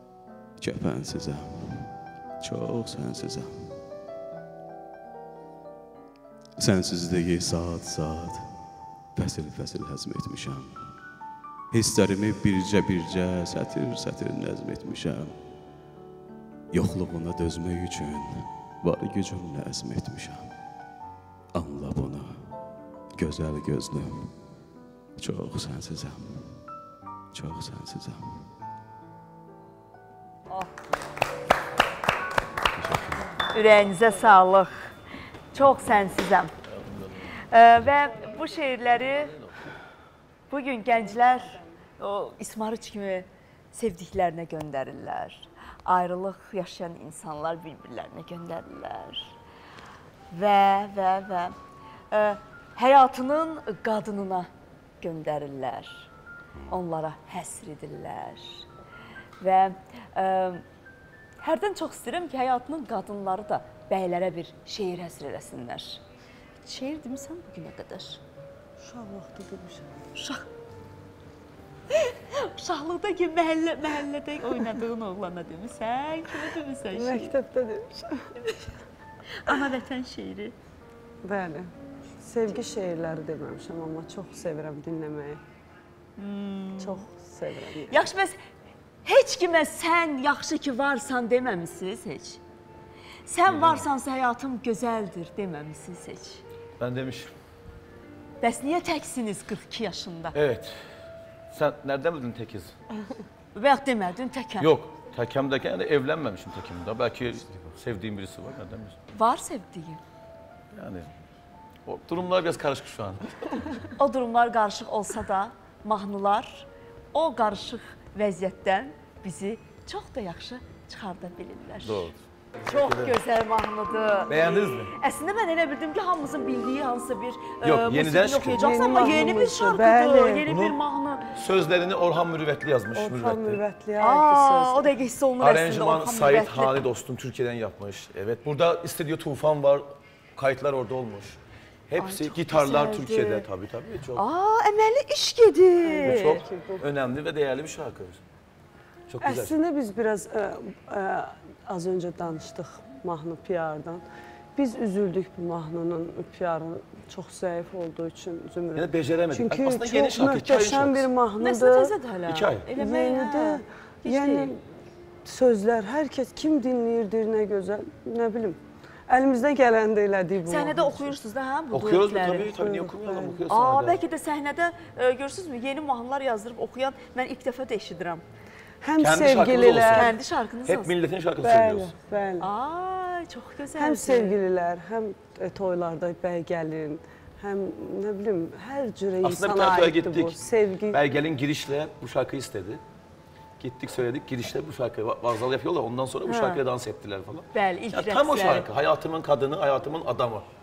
Kəfənsizəm. Çox sənsizəm. Sənsizliyi saat-saat, fəsil-fəsil həzm etmişəm. Hisslərimi bircə-bircə, sətir-sətir nəzm etmişəm. Yoxluğuna dözmək üçün var gücümlə əzm etmişəm. Anla bunu, gözəl gözlüm. Çox sənsizəm. Çox sənsizəm. Ürəyinizə sağlıq. Çox sənsizəm. Və bu şeirləri bu gün gənclər o İsmarıç kimi sevdiklərinə göndərirlər. Ayrılıq yaşayan insanlar bir-birlərinə göndərirlər. Və və və ə, həyatının qadınına göndərirlər. Onlara həsr edirlər. Və ə, Hərdən çox istəyirəm ki, həyatının qadınları da bəylərə bir şeir həsr eləsinlər. Şeir demisən bu günə qədər? Uşaq vaxtı demişəm. Uşaq. Uşaqlıqda ki, məhəllə məhəllədə oynadığın oğlana demisən, kimə demisən şeir? Məktəbdə demişəm. Ana vətən şeiri. Bəli. Sevgi şeirləri deməmişəm, amma çox sevirəm dinləməyi. Hmm. Çox sevirəm. yəni. Yaxşı, bəs heç kimə sən yaxşı ki varsan deməmisiniz heç? Sən varsansa həyatım gözəldir deməmisiniz heç? Ben demişim. Bəs niyə təksiniz 42 yaşında? Evet. Sen nereden bildin tekiz? Və yaxud demədin təkəm. Yok. Tekemdeyken yani evlenmemişim tekimde. Belki sevdiğim birisi var. Nereden bileyim? Var sevdiyin. Yani o durumlar biraz karışık şu an. O durumlar qarışıq olsa da mahnılar o qarışıq vəziyyətdən bizi çox da yaxşı çıxarda bilirlər. Doğru. Çox gözəl mahnıdır. Beğendinizmi? Əslində mən elə bildim ki, hamımızın bildiyi hansısa bir e, Yox, musiqini yenidən oxuyacaqsan, Yeni amma yeni bir şarkıdır, bəli. yeni Bunu- bir mahnı. Sözlerini Orhan Mürüvvetli yazmış. Orhan Mürüvvetli. Mürvətliyə Aa, o dəqiqə hiss olunur əslində Sait Mürvətli. Hani dostum Türkiye'den yapmış. Evet burada stüdyo Tufan var. Kayıtlar orada olmuş. Hepsi Ay, gitarlar güzeldi. Türkiye'de tabii tabii çok. Aa, əməli iş gedir. Bu çok önemli ve değerli bir şarkı. Çok güzel. Əslində biz biraz ə, ə, az öncə danışdıq mahnı PR-dan. Biz üzüldük bu mahnının PR-ı çox zəif olduğu üçün Zümrüt. Yani beceremedik. Çünki Aslında çox yeni şarkı, möhtəşəm bir şarkısı. Nəsə mahnıdır. təzədir hələ. İki ay. Yenidir. hə. Yəni deyil. sözlər, hər kəs kim dinləyirdir, nə gözəl, nə bilim. Əlimizdən gələndə elədik bu. Səhnədə oxuyursunuz da hə bu Okuyoruz mu? Tabii tabii niye okumuyoruz? Okuyoruz Aa, bəlkə də səhnədə e, görürsünüzmü, yeni mahnılar yazdırıb oxuyan mən ilk dəfə də eşidirəm. Həm Kendi şarkımız sevgililər, olsun. Kəndi şarkınız Hep olsun. milletin şarkısını bəli, söylüyoruz. bəli. Ay, çox gözəl. Həm sevgililər, həm e, toylarda bəy gəlin, həm nə bilim, hər cürə Aslında bir insana tane toya aiddir bu. gittik. Sevgi. Belgel'in girişle bu şarkıyı istedi. Gittik söyledik girişle bu şarkıyı va- vazal yapıyorlar ondan sonra bu şarkıya dans ettiler falan. Bəli, ilk Ya tam o rəqsləri. şarkı. Hayatımın kadını, hayatımın adamı.